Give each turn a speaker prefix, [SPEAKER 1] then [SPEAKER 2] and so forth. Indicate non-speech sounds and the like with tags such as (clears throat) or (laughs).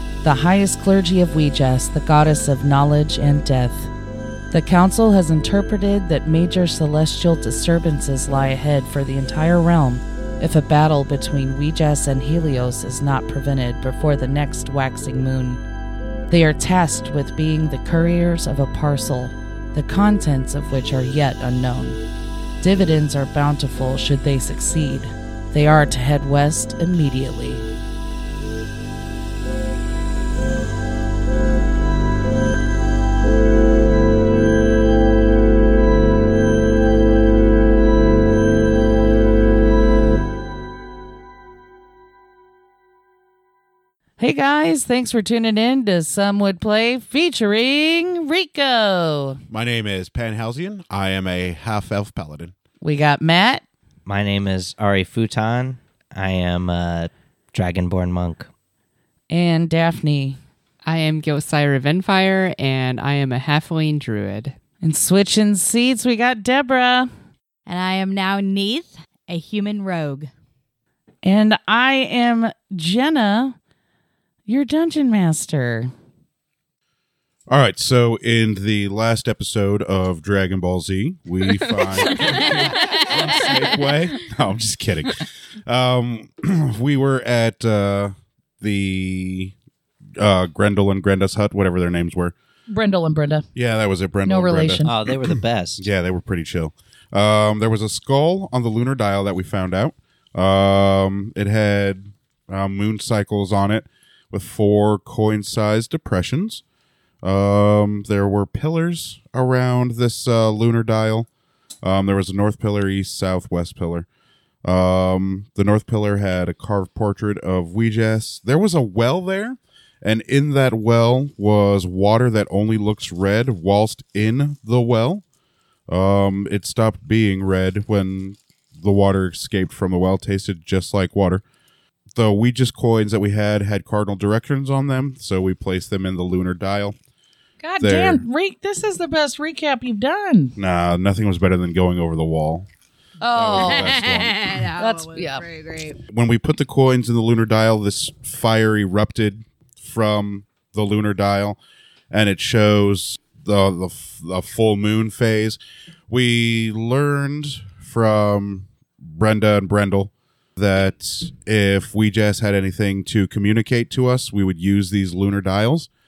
[SPEAKER 1] the highest clergy of Wejas, the goddess of knowledge and death. The council has interpreted that major celestial disturbances lie ahead for the entire realm if a battle between Wejas and Helios is not prevented before the next waxing moon. They are tasked with being the couriers of a parcel, the contents of which are yet unknown. Dividends are bountiful should they succeed. They are to head west immediately. Hey guys, thanks for tuning in to Some Would Play featuring Rico.
[SPEAKER 2] My name is Panhausian. I am a half elf paladin.
[SPEAKER 1] We got Matt.
[SPEAKER 3] My name is Ari Futon. I am a dragonborn monk.
[SPEAKER 1] and Daphne
[SPEAKER 4] I am Gilcyra Venfire, and I am a halfling druid.
[SPEAKER 1] and switching seats. We got Deborah
[SPEAKER 5] And I am now Neith, a human rogue.
[SPEAKER 1] and I am Jenna, your dungeon master.
[SPEAKER 2] All right, so in the last episode of Dragon Ball Z,
[SPEAKER 1] (laughs)
[SPEAKER 2] we find Snake Way. No, I'm just kidding. Um, (clears throat) we were at uh, the uh, Grendel and Grenda's hut, whatever their names were.
[SPEAKER 1] Brendel and Brenda.
[SPEAKER 2] Yeah, that was it. Brendel.
[SPEAKER 1] No
[SPEAKER 2] and Brenda.
[SPEAKER 1] relation.
[SPEAKER 3] Oh, they (clears throat) were the best.
[SPEAKER 2] Yeah, they were pretty chill. Um, there was a skull on the lunar dial that we found out. Um, it had uh, moon cycles on it with four coin sized depressions. Um, there were pillars around this uh, lunar dial. Um, there was a north pillar, east, south, west pillar. Um, the north pillar had a carved portrait of Weejas. There was a well there, and in that well was water that only looks red whilst in the well. Um, it stopped being red when the water escaped from the well. Tasted just like water. The Ouija's coins that we had had cardinal directions on them, so we placed them in the lunar dial.
[SPEAKER 1] God
[SPEAKER 2] There.
[SPEAKER 1] damn, Re- this is the best recap you've done.
[SPEAKER 2] Nah, nothing was better than going over the wall.
[SPEAKER 1] Oh,
[SPEAKER 5] (laughs) That's
[SPEAKER 1] was yeah.
[SPEAKER 5] pretty great.
[SPEAKER 2] when we put the coins in the lunar dial, this fire erupted from the lunar dial, and it shows the the, f- the full moon phase. We learned from Brenda and Brendel that if we just had anything to communicate to us, we would use these lunar dials.